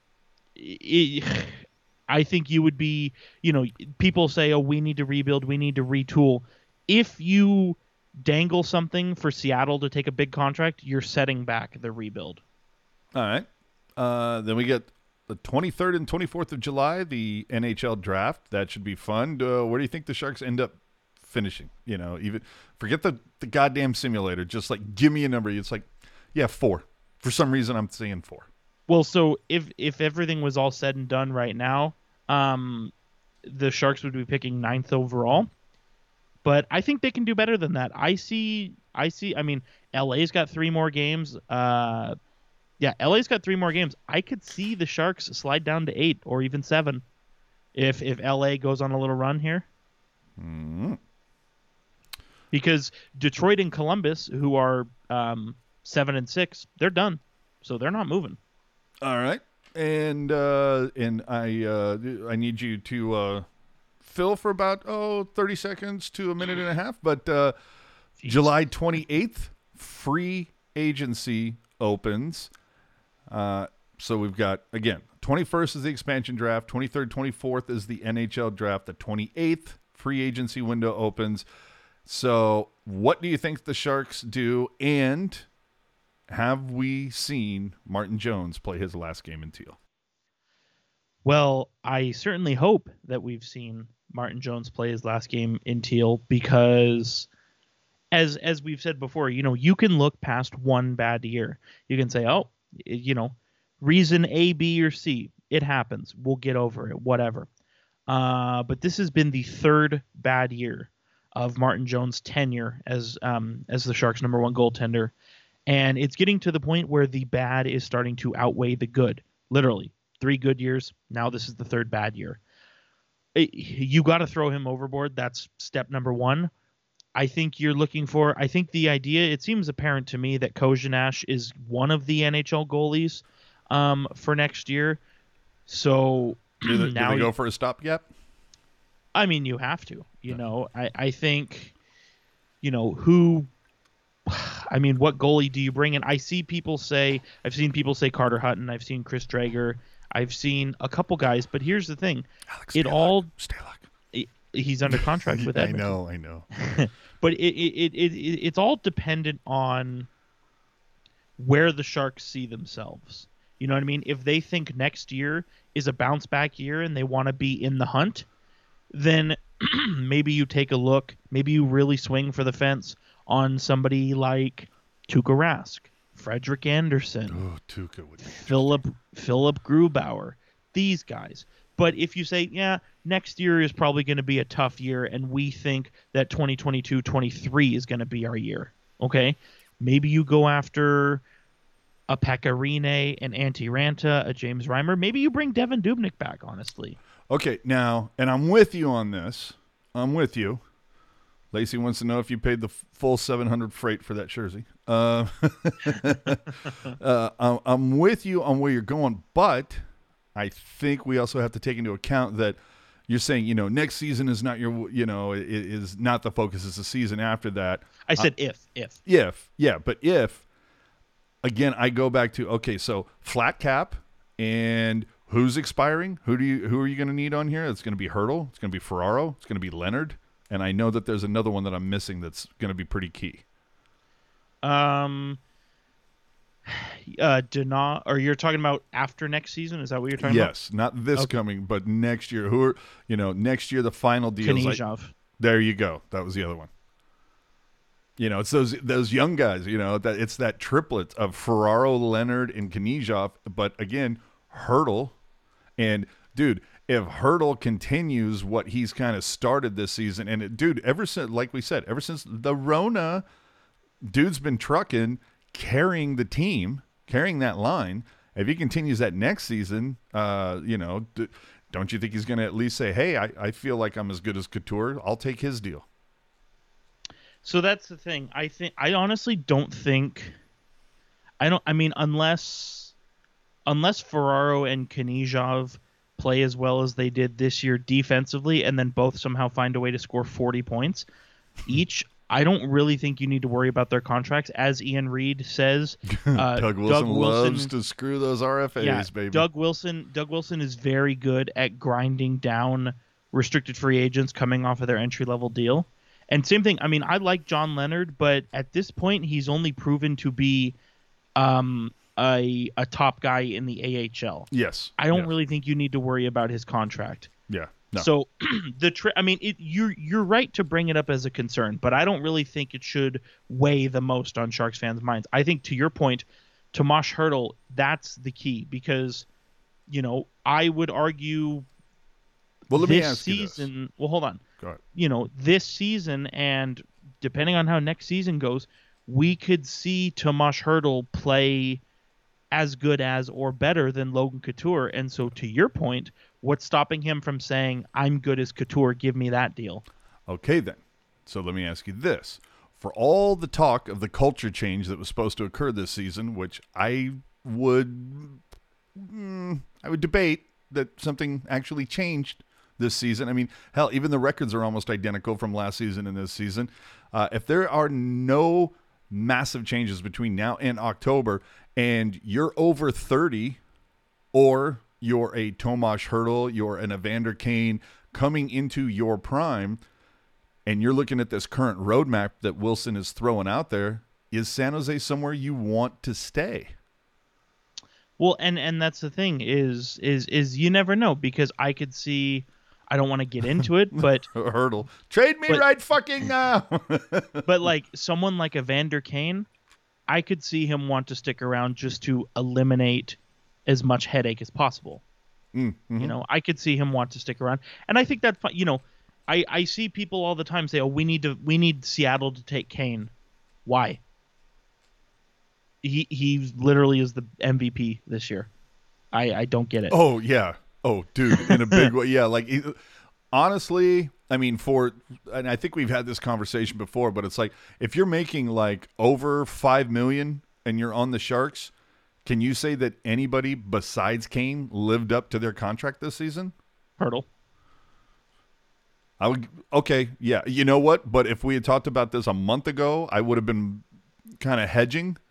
i I think you would be, you know, people say, oh, we need to rebuild, we need to retool. If you dangle something for Seattle to take a big contract, you're setting back the rebuild. All right. Uh, then we get the 23rd and 24th of July, the NHL draft. That should be fun. Uh, where do you think the Sharks end up finishing? You know, even forget the the goddamn simulator. Just like give me a number. It's like, yeah, four. For some reason, I'm saying four. Well, so if if everything was all said and done right now, um, the Sharks would be picking ninth overall. But I think they can do better than that. I see. I see. I mean, LA's got three more games. Uh, yeah, LA's got three more games. I could see the Sharks slide down to eight or even seven, if if LA goes on a little run here. Because Detroit and Columbus, who are um, seven and six, they're done, so they're not moving. All right. And uh, and I uh, I need you to uh, fill for about oh 30 seconds to a minute and a half. But uh, July 28th, free agency opens. Uh, so we've got again 21st is the expansion draft, 23rd, 24th is the NHL draft, the 28th free agency window opens. So what do you think the Sharks do? And have we seen Martin Jones play his last game in Teal? Well, I certainly hope that we've seen Martin Jones play his last game in Teal because as as we've said before, you know, you can look past one bad year. You can say, "Oh, you know, reason A, B, or C. It happens. We'll get over it. Whatever." Uh, but this has been the third bad year of Martin Jones' tenure as um, as the Sharks' number one goaltender, and it's getting to the point where the bad is starting to outweigh the good. Literally, three good years. Now this is the third bad year. It- you got to throw him overboard. That's step number one. I think you're looking for. I think the idea. It seems apparent to me that Korenar is one of the NHL goalies um, for next year. So Do they, do now they you- go for a stopgap? I mean, you have to. You know, I, I think, you know, who. I mean, what goalie do you bring in? I see people say, I've seen people say Carter Hutton. I've seen Chris Driedger. I've seen a couple guys, but here's the thing: Alex it Stalock. all Stalock. He- he's under contract with that. I know, I know. but it, it, it, it it's all dependent on where the Sharks see themselves. You know what I mean? If they think next year is a bounce back year and they want to be in the hunt, then maybe you take a look. Maybe you really swing for the fence on somebody like Tuukka Rask, Frederik Andersen, Oh. Philip Philip Grubauer, these guys. But if you say, yeah, next year is probably going to be a tough year and we think that 2022-23 is going to be our year, okay? Maybe you go after a Pekka Rinne, an Antti Raanta, a James Reimer. Maybe you bring Devan Dubnyk back, honestly. Okay, now, and I'm with you on this. I'm with you. Lacey wants to know if you paid the full 700 freight for that jersey. Uh, uh, I'm with you on where you're going, but I think we also have to take into account that you're saying, you know, next season is not your, you know, is not the focus. It's the season after that. I said if if If, yeah, but if, again, I go back to okay, so flat cap and who's expiring? Who do you who are you going to need on here? It's going to be Hertl. It's going to be Ferraro. It's going to be Leonard. And I know that there's another one that I'm missing that's going to be pretty key. um uh Dena or you're talking about after next season is that what you're talking about? Yes, not this Okay. coming, but next year. Who are you know next year the final deal. like- There you go. That was the other one. You know, it's those those young guys. You know that it's that triplet of Ferraro, Leonard, and Knyazev. But again, Hertl, and dude, if Hertl continues what he's kind of started this season, and it, dude, ever since, like we said, ever since the Rona, dude's been trucking, carrying the team, carrying that line. If he continues that next season, uh, you know, d- don't you think he's going to at least say, "Hey, I, I feel like I'm as good as Couture. I'll take his deal." So that's the thing. I think I honestly don't think I don't I mean unless unless Ferraro and Knyazev play as well as they did this year defensively and then both somehow find a way to score 40 points each, I don't really think you need to worry about their contracts as Ian Reed says. Uh, Doug Wilson loves to screw those RFAs, yeah, baby. Doug Wilson. Doug Wilson is very good at grinding down restricted free agents coming off of their entry level deal. And same thing. I mean, I like John Leonard, but at this point, he's only proven to be um, a a top guy in the AHL. yes, I don't yes. really think you need to worry about his contract. Yeah, no. So the tri- I mean, it, you're you're right to bring it up as a concern, but I don't really think it should weigh the most on Sharks fans' minds. I think to your point, Tomash Hertl, that's the key because, you know, I would argue well, let me this ask you this. Well, hold on. Go ahead. You know, this season and depending on how next season goes, we could see Tomash Hertl play as good as or better than Logan Couture. And so, to your point, what's stopping him from saying, "I'm good as Couture, give me that deal"? Okay, then. So let me ask you this. For all the talk of the culture change that was supposed to occur this season, which I would mm, I would debate that something actually changed this season. I mean, hell, even the records are almost identical from last season and this season. Uh, if there are no massive changes between now and October, and you're over 30, or you're a Tomash Hertl, you're an Evander Kane coming into your prime, and you're looking at this current roadmap that Wilson is throwing out there, is San Jose somewhere you want to stay? Well, and and that's the thing is is is you never know because I could see. I don't want to get into it, but Hertl, trade me But- right fucking now. but like someone like Evander Kane, I could see him want to stick around just to eliminate as much headache as possible. Mm, mhm. You know, I could see him want to stick around, and I think that's fine. You know, I I see people all the time say, "Oh, we need to we need Seattle to take Kane." Why? He he literally is the MVP this year. I I don't get it. Oh yeah. Oh, dude, in a big way. Yeah, like honestly, I mean, for and I think we've had this conversation before, but it's like if you're making like over five million and you're on the Sharks, can you say that anybody besides Kane lived up to their contract this season? Hertl. I would. Okay, yeah. You know what? But if we had talked about this a month ago, I would have been kind of hedging.